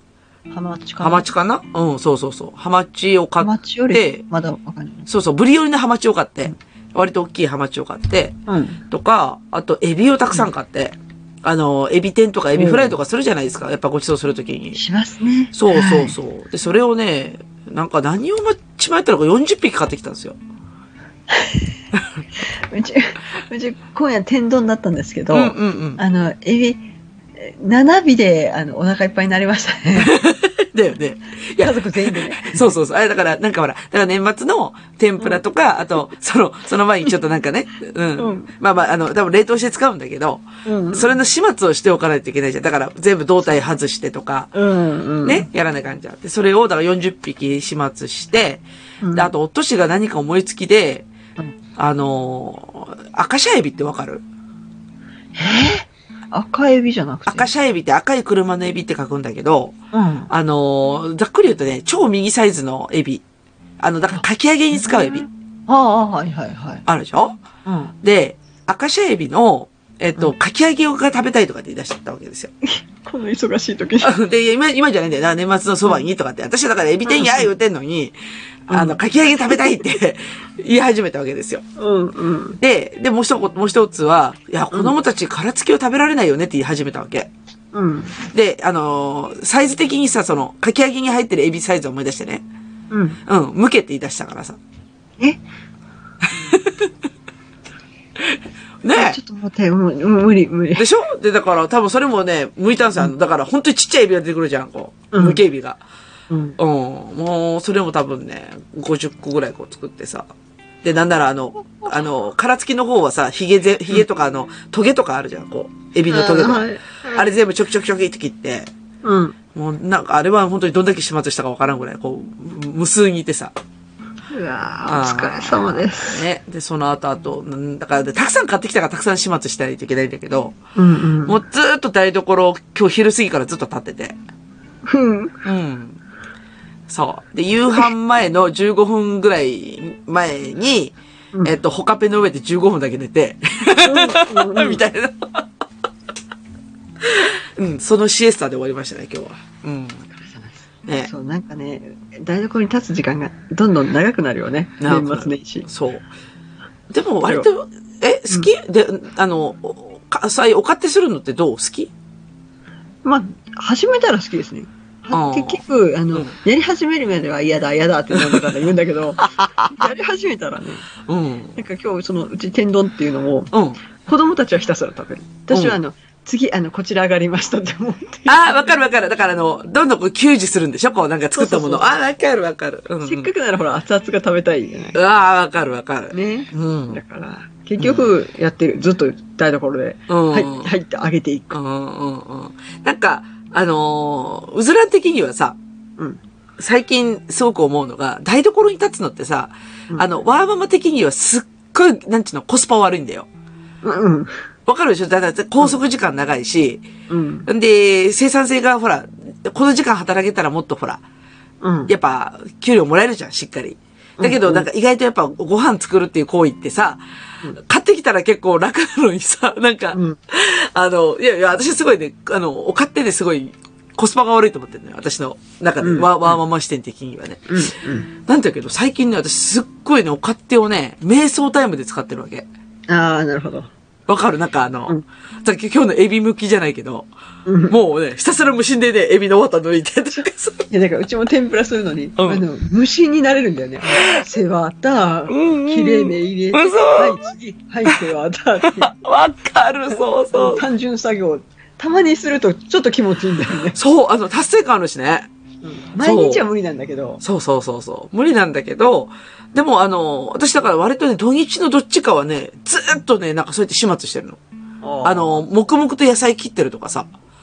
ハマチかな。ハマチかなうん、そうそうそう。ハマチを買ハっマチよてり、、まだわかんない。そうそう、ブリ寄りのハマチを買って、割と大きいハマチを買って、うん。とか、あと、エビをたくさん買って、あの、エビ天とかエビフライとかするじゃないですか。やっぱごちそうするときに。しますね。そうそうう。そう。で、それをね、なんか何を間違えたのか40匹買ってきたんですよ。うち、うち、今夜天丼だったんですけど、うんうんうん。あの、エビ、え7尾で、あの、お腹いっぱいになりましたね。だよね。 いや家、族全員でね。そうそうそう。あれだから、なんかほら、だから年末の天ぷらとか、あと、その、その前にちょっとなんかね、うん。うんまあまあ、あの、多分冷凍して使うんだけど、うんそれの始末をしておかないといけないじゃん。だから、全部胴体外してとか、うんうん。ね、やらなきゃいかんじゃん。で、それを、だから40匹始末して、うん。で、あと、おとしが何か思いつきでうん、あのー、赤シャエビってわかる赤エビじゃなくて。赤シャエビって赤い車のエビって書くんだけど、うん。あのーざっくり言うとね、超右サイズのエビ。あの、だからかき揚げに使うエビ。ああ、はいはいはい。あるでしょうん。で、赤シャエビの、えっと、うんかき揚げが食べたいとかって言い出しちゃったわけですよ。 この忙しい時に。で、今、今じゃないんだよな、年末のそばにとかって。私はだからエビ天や言うてんのに、うんあの、かき揚げ食べたいって 言い始めたわけですよ。うんうん。で、で、もう一つ、もう一つは、いや、子供たち殻付きを食べられないよねって言い始めたわけ。うん。で、あのーサイズ的にさ、その、かき揚げに入ってるエビサイズを思い出してね。うん。うん、向けって言い出したからさ。えねちょっと待って、もう、もう無理無理え。。でしょで、だから多分それもね、向いたんですよ。あのだから本当にちっちゃいエビが出てくるじゃん、こう。うん向けエビが。うん。うん。もう、それも多分ね、50個ぐらいこう作ってさ。で、なんならあの、あの、殻付きの方はさ、ヒゲぜ、ヒゲとかあの、トゲとかあるじゃん、こう。エビのトゲとか。はいあれ全部ちょきちょきちょきって切って。うん。もうなんかあれは本当にどんだけ始末したかわからんぐらい、こう、無数にいてさ。うわーお疲れ様です。ね。で、その後、あと、んだから、でたくさん買ってきたからたくさん始末しないといけないんだけど、うんうもん。うずーっと台所、今日昼過ぎからずっと立ってて。うん。うん。そう。で、夕飯前の15分ぐらい前に、うんえっと、ホカペの上で15分だけ寝て、 みたいな。うん、そのシエスタで終わりましたね、今日は。うん。ね。そう、なんかね、台所に立つ時間がどんどん長くなるよね。長く年なる末年始。そう。でも割と、え、好き、で、あの、おかさお買ってするのってどう好きまあ、始めたら好きですね。あー結局、あの、うんやり始めるまでは嫌だ、嫌だってなんだかんだ言うんだけ ど、やり始めたらね、うん。なんか今日、その、うち天丼っていうのも、うん。子供たちはひたすら食べる。私はあの、次、あの、こちら上がりましたって思って。ああ、わかるわかる。だからあの、どんどんこう、給仕するんでしょこう、なんか作ったもの。そうそうああ、わかるわかる。うん。せっかくならほら、熱々が食べたいじゃない。く。ああ、わかるわかる。ね。うん。うだん。から、結局、やってる。ずっと台所で、うんはい、入ってあげていく。うんうんうん。なんか、あのーうずら的にはさ、うん。最近すごく思うのが、台所に立つのってさ、うんあの、ワーママ的にはすっごい、なんちゅうの、コスパ悪いんだよ。うん。わかるでしょだから拘束時間長いし、うん。んで、生産性がほら、この時間働けたらもっとほら、うん。やっぱ、給料もらえるじゃん、しっかり。だけど、うんうなんんか意外とやっぱご飯作るっていう行為ってさ、買ってきたら結構楽なのにさ、 なんか、うん。あの、いやいや、私すごいね、あの、お勝手ですごいコスパが悪いと思ってるのよ。私の中で、うんわ、わーまま視点的にはね。うん。なんだけど、最近ね、私すっごいね、お勝手をね、瞑想タイムで使ってるわけ。うん。ああ、なるほど。わかるなんかあの、うんさっき今日のエビ剥きじゃないけど、うん。もうね、ひたすら無心でね、エビの綿抜いてとかさ、いや、だからうちも天ぷらするのに、あの、無心になれるんだよね。背わた、んうんきれいめ入れて、うそはい、次、はい、背わたっていうわかる、そうそう。単純作業、たまにするとちょっと気持ちいいんだよね。そう、あの、達成感あるしね。毎日は無理なんだけど、そうそうそうそう。無理なんだけど、でもあの、私だから割とね、土日のどっちかはね、ずーっとね、なんかそうやって始末してるの。あ、の、黙々と野菜切ってるとかさ。